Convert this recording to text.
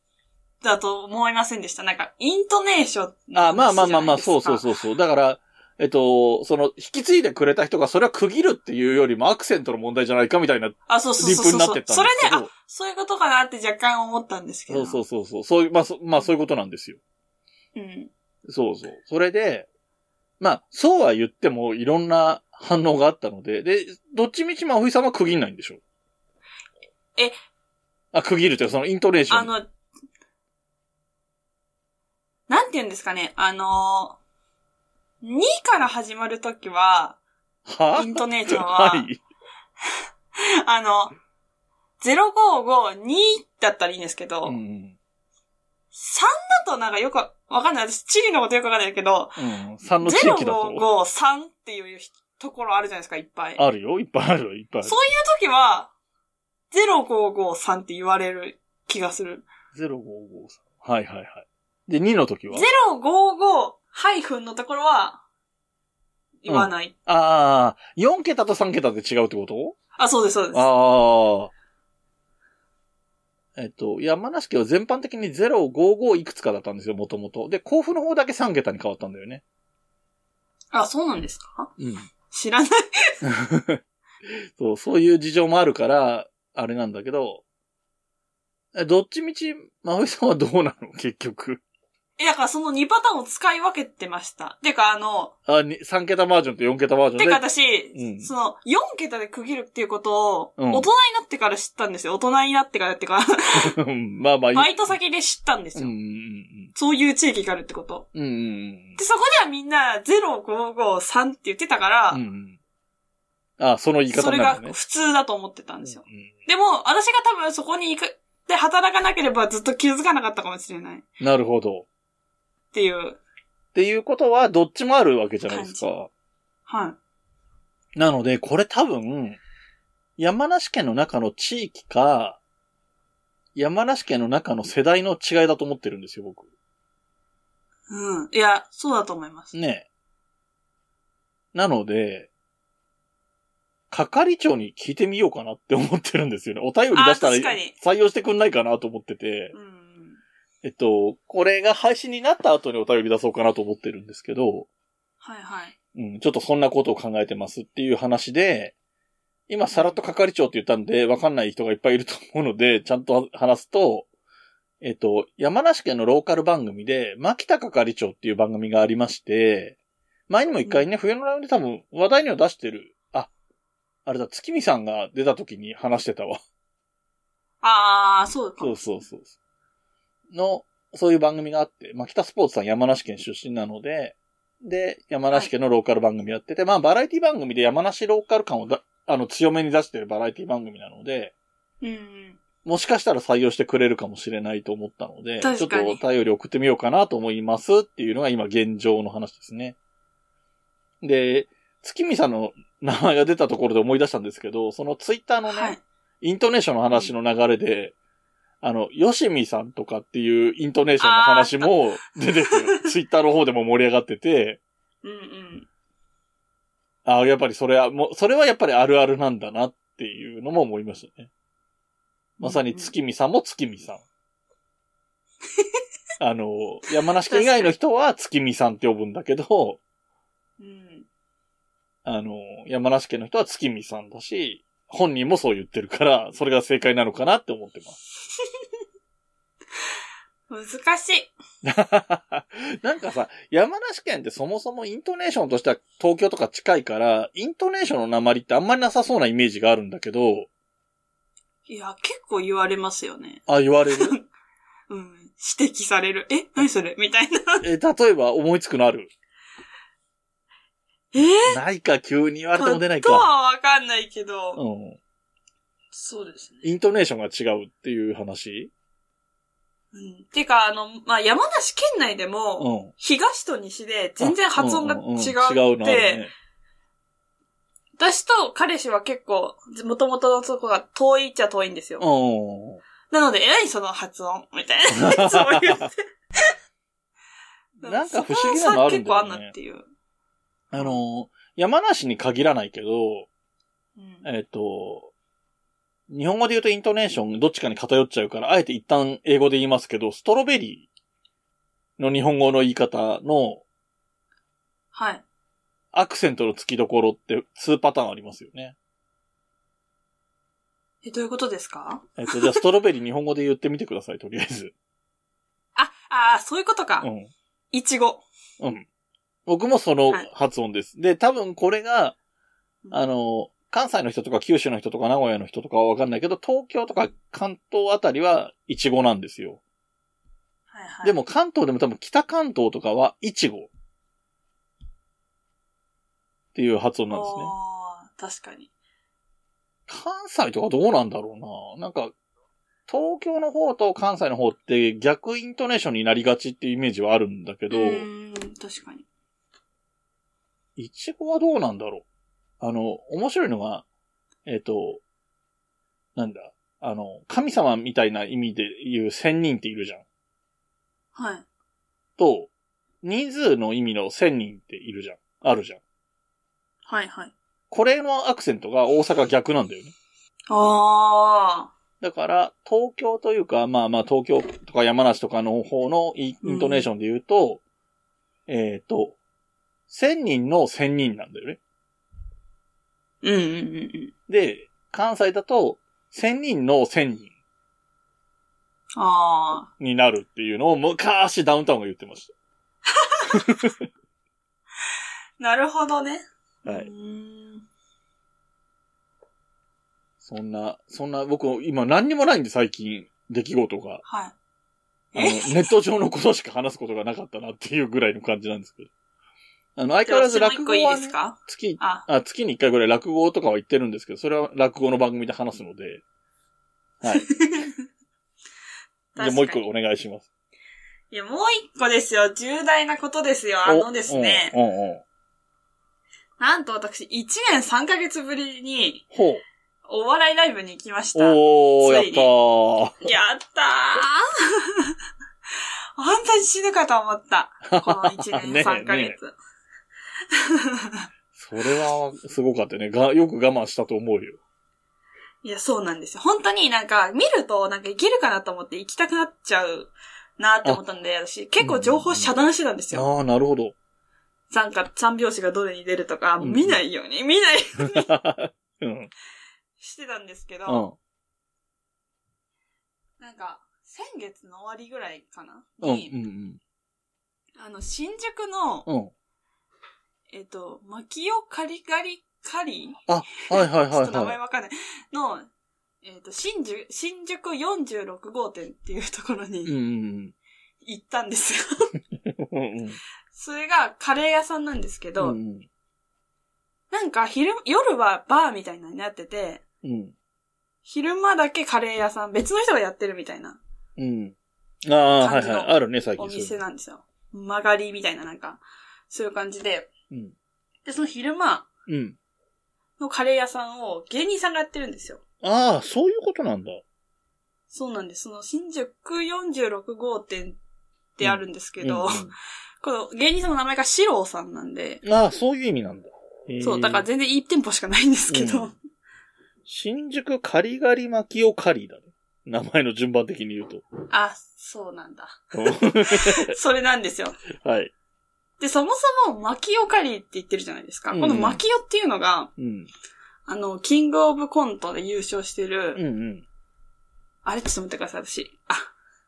だと思いませんでした。なんか、イントネーションの話じゃないですか。あまあまあまあまあ、そうそうう。そうそう。だから、えっと、その、引き継いでくれた人が、それは区切るっていうよりもアクセントの問題じゃないかみたいなあ、そうそうリそうそプう。になってったんですけど。それで、あ、そういうことかなって若干思ったんですけそど。うそうそうそう。そういう、まあ、そまあ、そういうことなんですよ。う。うん。そうそう。それで、まあ、そうは言っても、いろんな反応があったので、で、どっちみち真冬さんは区切んないんでしょえあ、区切るというかそのイントネーション。あの、なんて言うんですかね、あの、2から始まるときは、はイントネーションは、 はい。あの、0552だったらいいんですけど、う3ん。だとなんかよくわわかんない。私、チリのことよくわかんないけど、うん。3の地域だと。 0553っていうところあるじゃないですか、いっぱい。あるよ。いっぱいあるよ。いっぱいあるそう。いう時は、0553って言われる気がする。 0 5 5 3はいはいはい。で、2の時は055ハイフンのところは、言わない。ああ、4桁と3桁で違うってことあ、そうです、そうです。ああ。えっと、山梨県は全般的に055いくつかだったんですよ、もともと。で、甲府の方だけ3桁に変わったんだよね。あ、そうなんですかうん。知らない。そう、そういう事情もあるから、あれなんだけど、えどっちみち、まおいさんはどうなの結局。 え、え、だからその2パターンを使い分けてました。てか、あの、あ、に3桁バージョンと4桁バージョンてで。か私、うんその、4桁で区切るっていうことを、うん大人になってから知ったんですよ。大人になってからっていうか、 うんまあまあいい。バイト先で知ったんですうよ。んうんうんそういう地域があるってこと。うん。うんうんで、そこではみんな、0553って言ってたから、うん。うんうん。あ、その言い方それにながるね。普通だと思ってたんですよ。うんうでも、私が多分そこに行く、で働かなければずっと気づかなかったかもしれない。っんなるほど。ていう。っていうことは、どっちもあるわけじゃないですか。はい。なので、これ多分、山梨県の中の地域か、山梨県の中の世代の違いだと思ってるんですよ、僕。うん。いや、そうだと思います。ねえ。なので、係長に聞いてみようかなって思ってるんですよね。お便り出したらあ確かに採用してくんないかなと思ってて。うん。えっと、これが配信になった後にお便り出そうかなと思ってるんですけど、はいはい。うん、ちょっとそんなことを考えてますっていう話で、今さらっと係長って言ったんで、わかんない人がいっぱいいると思うので、ちゃんと話すと、えっと、山梨県のローカル番組で、牧田係長っていう番組がありまして、前にも一回ね、冬のライブで多分話題には出してる。あ、あれだ、月見さんが出た時に話してたわ。ああ、そうか。そうそうそうそう。の、そういう番組があって、まあ、北スポーツさん山梨県出身なので、で、山梨県のローカル番組やってて、まあ、バラエティ番組で山梨ローカル感をだ、あの、強めに出してるバラエティ番組なので、うん。もしかしたら採用してくれるかもしれないと思ったので、ちょっ確かにとお便り送ってみようかなと思いますっていうのが今現状の話ですね。で、月見さんの名前が出たところで思い出したんですけど、そのツイッターのね、はい。イントネーションの話の流れで、あの、ヨシミさんとかっていうイントネーションの話も出てて、ツイッターの方でも盛り上がってて、うんうん。ああ、やっぱりそれは、もう、それはやっぱりあるあるなんだなっていうのも思いましたね。まさに月見さんも月見さん。あの、山梨県以外の人は月見さんって呼ぶんだけど、うん。あの、山梨県の人は月見さんだし、本人もそう言ってるから、それが正解なのかなって思ってます。難しい。 なんかさ、山梨県ってそもそもイントネーションとしては東京とか近いから、イントネーションの鉛ってあんまりなさそうなイメージがあるんだけど、いや、結構言われますよね。あ、言わ れるうん。指摘される。え何それみたいな。え、例えば思いつくのあるえ ー、ないか、急に言われても出ないとか。はわかんないけど。うん。そうですね。イントネーションが違うっていう話うん。てか、あの、まあ、山梨県内でも、うん。東と西で全然発音が違んんんうっのあて、るね。私と彼氏は結構、もともとのとこが遠いっちゃ遠いんですよ。うん。なので、えらいその発音みたい な。そういう。なんか不思議なのあるそこはさんだよね結構あんなっていう。あの、山梨に限らないけど、うんえっ、と、日本語で言うとイントネーションどっちかに偏っちゃうから、あえて一旦英語で言いますけど、ストロベリーの日本語の言い方のはい。アクセントの付きどころって2パターンありますよね。え、どういうことですかえっ、と、じゃあストロベリー日本語で言ってみてください、とりあえず。あ、 ああ、そういうことかう。ん。いちご。うん。僕もそのはい発音です。で、多分これが、あの、関西の人とか九州の人とか名古屋の人とかはわかんないけど、東京とか関東あたりはイチゴなんですよ。はいはい。で、も関東でも多分北関東とかはイチゴ。っていう発音なんですね。あー確かに。関西とかどうなんだろうな。なんか、東京の方と関西の方って逆イントネーションになりがちっていうイメージはあるんだけど、ーん、確かに。イチゴはどうなんだろう。あの、面白いのが、えっ、と、なんだ、あの、神様みたいな意味で言う仙人っているじゃん。はい。と、人数の意味の仙人っているじゃん。あるじゃん。はいはい。これのアクセントが大阪逆なんだよね。ああ。だから、東京というか、まあまあ東京とか山梨とかの方のイうんイントネーションで言うと、えっ、と、千人の千人なんだよね。うんうんうんうん。で、関西だと、千人の千人。ああ。になるっていうのを昔ダウンタウンが言ってましなるほどね。。た。はいうーんそんな、そんな、僕、今何にもないんで最近、出来事が。はい。あの、ネット上のことしか話すことがなかったなっていうぐらいの感じなんですけど。あの、相じ変ゃあわら私ずも落一語個いいはでね、すか月、あ、あ、月に一回ぐらい落語とかは言ってるんですけど、それは落語の番組で話すので。はい。じゃあもう一個お願いします。いや、もう一個ですよ。重大なことですよ。あおのですね、うんうんうん。なんと私、1年3ヶ月ぶりに、ほう。お笑いライブに行きました。やっおー、やつっいにたー。たー 本当に死ぬかと思った。この1 ねえ年3ヶ月。ねそれは、すごかったね。が、よく我慢したと思うよ。いや、そうなんですよ。本当になんか、見ると、なんかいけるかなと思って行きたくなっちゃうなって思ったんで、私、結構情報遮断してたんですよ。ああ、なるほど。なんか、三拍子がどれに出るとか、うん見ないように、見ないようにうん。してたんですけど、うん。なんか、先月の終わりぐらいかなうん。うに、ん。あの、新宿の、うん。えっと、巻きをカリカリカリはいはいちょっはいと名前はわかんない。の、えっ、と、新宿、新宿46号店っていうところい。うにんうん行ったんですよ。 うん。うんうん。それがカレー屋さんなんですけど、うんなんか昼、夜はバーみたいなのになってて、うん。昼間だけカレー屋さん、別の人がやってるみたいなうん。ああ、は感いじはのい。あるね、最お近そういう店なんですよ。曲がりみたいななんか、そういう感じで。の。で、その昼間うん。うん。のカレー屋さんを芸人さんがやってるんですよ。ああ、そういうことなんだ。そうなんです。その新宿46号店ってあるんですけど、うんこの芸人さんの名前がシローさんなんで、うんああ、そういう意味なんだ。へえそう、だから全然1店舗しかないんですけど、うん新宿カリガリ巻きをカリだね。名前の順番的に言うと。あ、そうなんだ。 うんそれなんですよ。はい。で、そもそも、マキオカリーって言ってるじゃないですか。うんこのマキオっていうのが、うん。あの、キングオブコントで優勝してる、うんうん。あれちょっと待ってください、私。あ、